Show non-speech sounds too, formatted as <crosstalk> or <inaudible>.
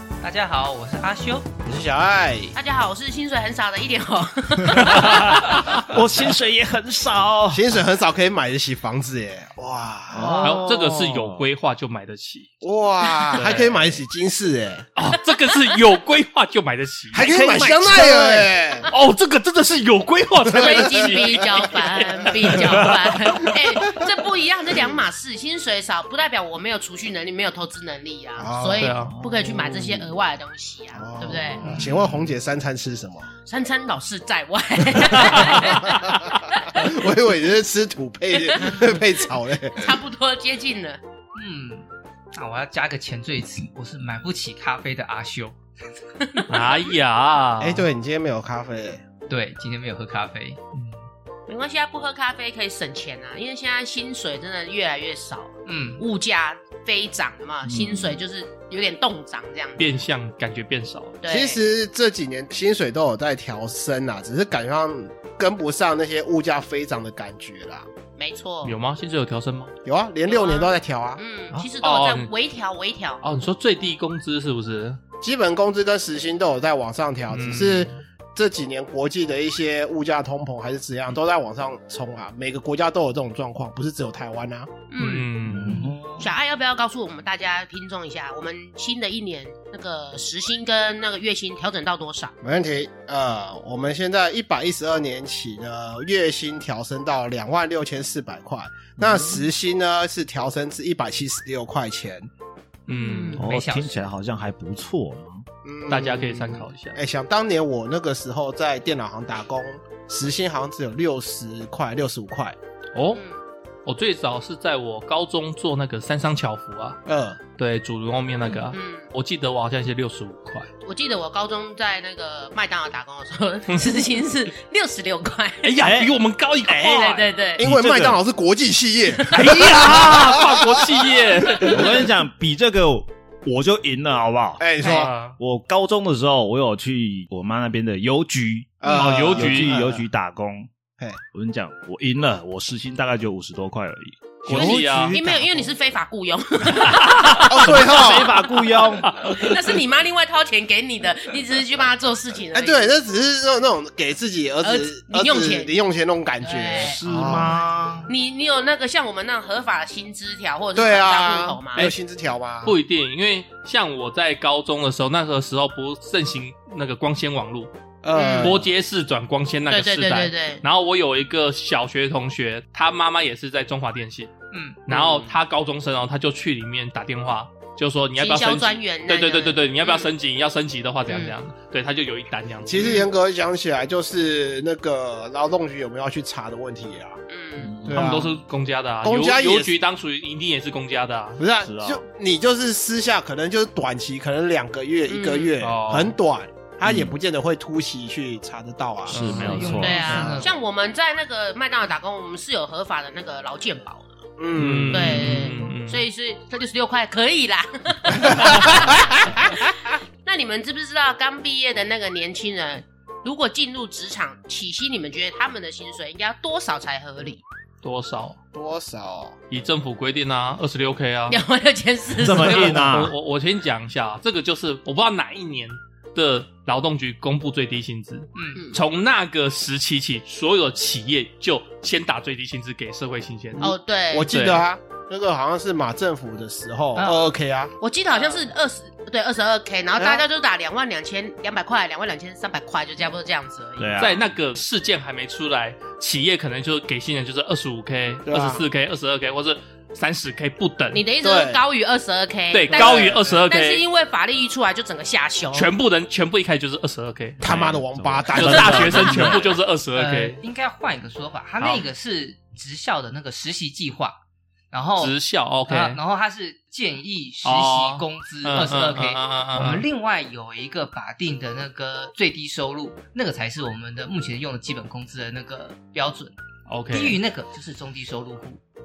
大家好，我是阿修。我是小爱。大家好，我是薪水很少的一点 <laughs> 红。我薪水也很 <laughs> 少，薪水很少可以买得起房子耶，哇还有这个是有规划就买得起哇，对还可以买得起金饰耶，啊，这个是有规划就买得起。 <laughs> 还可可以以买买香奈儿耶，哦，这个真的是有规划才买最得近比起。较烦，比较烦。 <laughs> 哎、这不一样，这两码事。薪水少不代表我没有储蓄能力，没有投资能力啊，哦所以对啊不可以去买这些额外的东西啊，哦对不对？请问红姐三餐吃什 <laughs> 么？三餐老是在 <laughs> 外，我以为你是吃土配 <laughs> 配草嘞，差不多接近了。嗯，那我要加个前缀词，我是买不起咖啡的阿修。哎呀，哎，，对你今天没有咖啡耶，对，今天没有喝咖啡。嗯没关系啊，不喝咖啡可以省钱啊，因为现在薪水真的越来越少，嗯，物价飞涨嘛，嗯薪水就是有点动涨这样子。变相感觉变少了。对，其实这几年薪水都有在调升啦，只是感觉上跟不上那些物价飞涨的感觉啦。没错，有吗？薪水有调升吗？有啊，连六年都在调啊，嗯啊，其实都有在哦嗯微调微调。哦，你说最低工资是不是？基本工资跟时薪都有在往上嗯调，只是这几年国际的一些物价通膨还是怎样，都在往上冲啊。每个国家都有这种状况，不是只有台湾啊。嗯，嗯，小爱要不要告诉我们大家听众一下，我们新的一年那个时薪跟那个月薪调整到多少？没问题，呃，我们现在一百一十二年起呢，月薪调升到两万六千四百块，嗯那时薪呢是调升至一百七十六块钱。嗯，没哦，想听起来好像还不错啊。嗯大家可以参考一下哎、。想当年我那个时候在电脑行打工，时薪好像只有六十块、六十五块。哦，嗯，我最早是在我高中做那个三商巧福啊，嗯，对，主炉后面那个啊，嗯，我记得我好像是六十五块。我记得我高中在那个麦当劳打工的时 <laughs> 候，时薪是六十六块。哎呀，比我们高一块。对对对，因为你这个麦当劳是国际企 <laughs> 业，哎呀，法国企业。 <laughs> 我跟你讲，比这个我就赢了，好不好？哎、你说，啊我高中的时候，我有去我妈那边的邮局，呃哦邮有去局邮局打工。嘿我跟你讲，我赢了，我时薪大概就五十多块而已，国际啊因为没有，因为你是非法雇佣， <laughs> 哦，对非哈，法雇佣。那是你妈另外掏钱给 <laughs> 你的，你只是去帮她做事情而哎，已。对，那只是那种那种给自己儿儿子子零用儿子钱零用钱那种感对觉，哦是？吗？你你有那个像我们那种合法薪资条或者是对转账户头啊吗，？哎没有薪资条吗？不一定，因为像我在高中的时候，那个时候不盛行那个光纤网络，呃，拨接式转光纤那个对嗯对时对代。对对，然后我有一个小学同学，他妈妈也是在中华电信，嗯，然后他高中生哦，他就去里面打电话，就说你要不要行销升级？专员那对个，对对对对，你要不要嗯升级？你要升级的话怎样怎样？对，他就有一单这样子。其实严格讲起来，就是那个劳动局有没有要去查的问题啊？嗯，对啊他们都是公家的啊，公家也邮是邮局当属一定也是公家的啊。不是啊，是啊就你就是私下可能就是短期，可能两个月、嗯一个月哦，很短，他也不见得会突袭去查得到啊。是嗯没有错。用对啊，嗯像我们在那个麦当劳打工，我们是有合法的那个劳健保的，嗯，对嗯嗯嗯所以是这六十六块可以啦。那你们知不知道刚毕业的那个年轻人，如果进入职场起薪，你们觉得他们的薪水应该要多少才合理？多少？多少？以政府规定啊，二十六 K 啊。两万六千四，这么硬啊我我我先讲一下，这个就是我不知道哪一年的劳动局公布最低薪资，嗯，从那个时期起，所有企业就先打最低薪资给社会新鲜人。哦，对，我我记得啊，那个好像是马政府的时候，啊二二 K 啊，我记得好像是二十对二十二 k，然后大家就打两万两千两百块，两万两千三百块，就差不多这样子而已。对啊，在那个事件还没出来，企业可能就给新人就是二十五 K、对啊二十四 K、二十二 K 或者三十 K 不等，你的意思是对高于二十二 k，对但是高于二十二但是 K，因为法律一出来，就整个下修。全部人全部一开始就是二十二 K，他妈的王八蛋就！是大学生全部就是二十二呃 K，应该换一个说法，他啊好那个是职校的那个实习计划，然后职校 OK，啊然后他是建议实哦嗯习工资二十二 k，我们另外有一个法定的那个最低收入，那个才是我们的目前用的基本工资的那个标准， OK 低于那个就是中低收入户。